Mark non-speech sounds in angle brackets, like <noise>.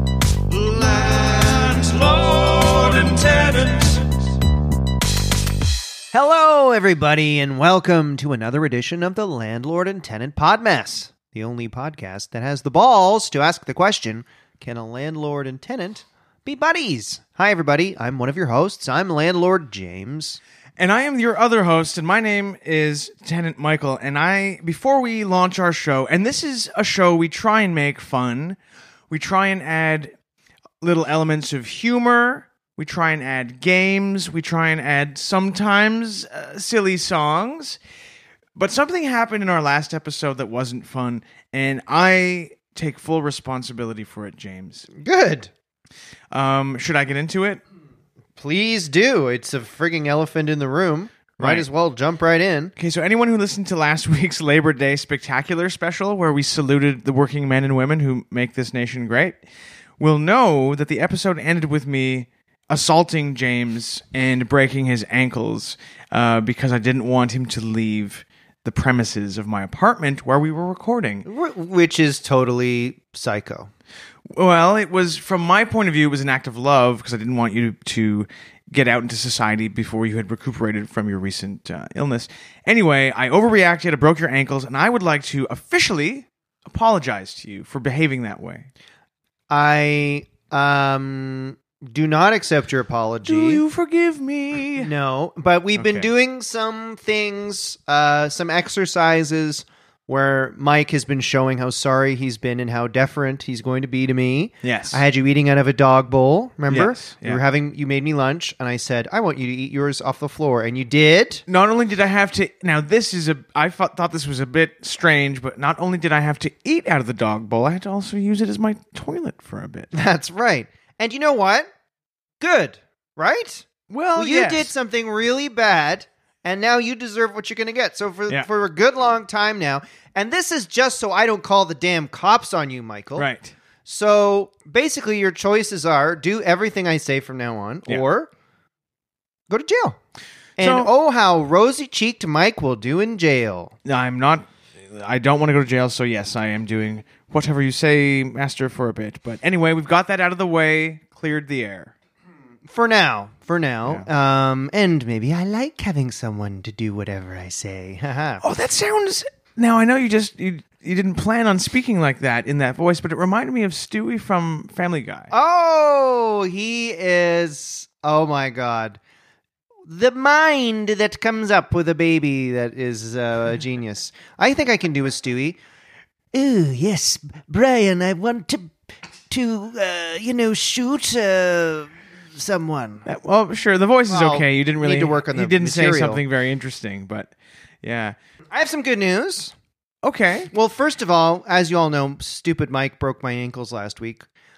Landlord and tenant. Hello, everybody, and welcome to another edition of the Landlord and Tenant Podmess, the only podcast that has the balls to ask the question Can a landlord and tenant be buddies? Hi, everybody. I'm one of your hosts. I'm Landlord James. And I am your other host, and my name is Tenant Michael. And I, before we launch our show, and this is a show we try and make fun, we try and add little elements of humor, we try and add games, we try and add sometimes uh, silly songs. But something happened in our last episode that wasn't fun, and I take full responsibility for it, James. Good. Um, should I get into it? Please do. It's a frigging elephant in the room. Might Right. as well jump right in. Okay, so anyone who listened to last <laughs> week's Labor Day Spectacular special, where we saluted the working men and women who make this nation great, will know that the episode ended with me assaulting James and breaking his ankles uh, because I didn't want him to leave the premises of my apartment where we were recording. Wh- Which is totally psycho. Well, it was, from my point of view, it was an act of love because I didn't want you to get out into society before you had recuperated from your recent uh, illness. Anyway, I overreacted, I broke your ankles, and I would like to officially apologize to you for behaving that way. I um do not accept your apology. Do you forgive me? No, but we've been Okay. doing some things, uh, some exercises where Mike has been showing how sorry he's been and how deferent he's going to be to me. Yes. I had you eating out of a dog bowl. Remember, Yes, you yeah. were having you made me lunch, and I said I want you to eat yours off the floor, and <laughs> you did. not only did I have to now this is a I thought, thought this was a bit strange, but not only did I have to eat out of the dog bowl, I had to also use it as my toilet for a bit. That's right. And you know what? Good, right? Well, you yes. did something really bad and now you deserve what you're going to get so for Yeah. for a good long time now and this is just so i don't call the damn cops on you michael right. so basically your choices are do everything i say from now on Yeah. or go to jail and So- oh how rosy cheeked mike will do in jail No, I'm not. I don't want to go to jail, so yes, I am doing whatever you say, master, for a bit. But anyway, we've got that out of the way, cleared the air. for now for now um and maybe i like having someone to do whatever i say <laughs> haha Oh, that sounds. Now I know you just you, you didn't plan on speaking like that in that voice, but it reminded me of Stewie from Family Guy. Oh, he is. Oh my God. The mind that comes up with a baby that is uh, a genius. I think I can do a Stewie. Ooh, yes, Brian, I want to, to uh, you know, shoot uh, someone. Uh, Well, sure, the voice is Well, okay. You didn't really need to work on the You didn't say material. something very interesting, but yeah, I have some good news. okay. Well, first of all, as you all know, stupid Mike broke my ankles last week.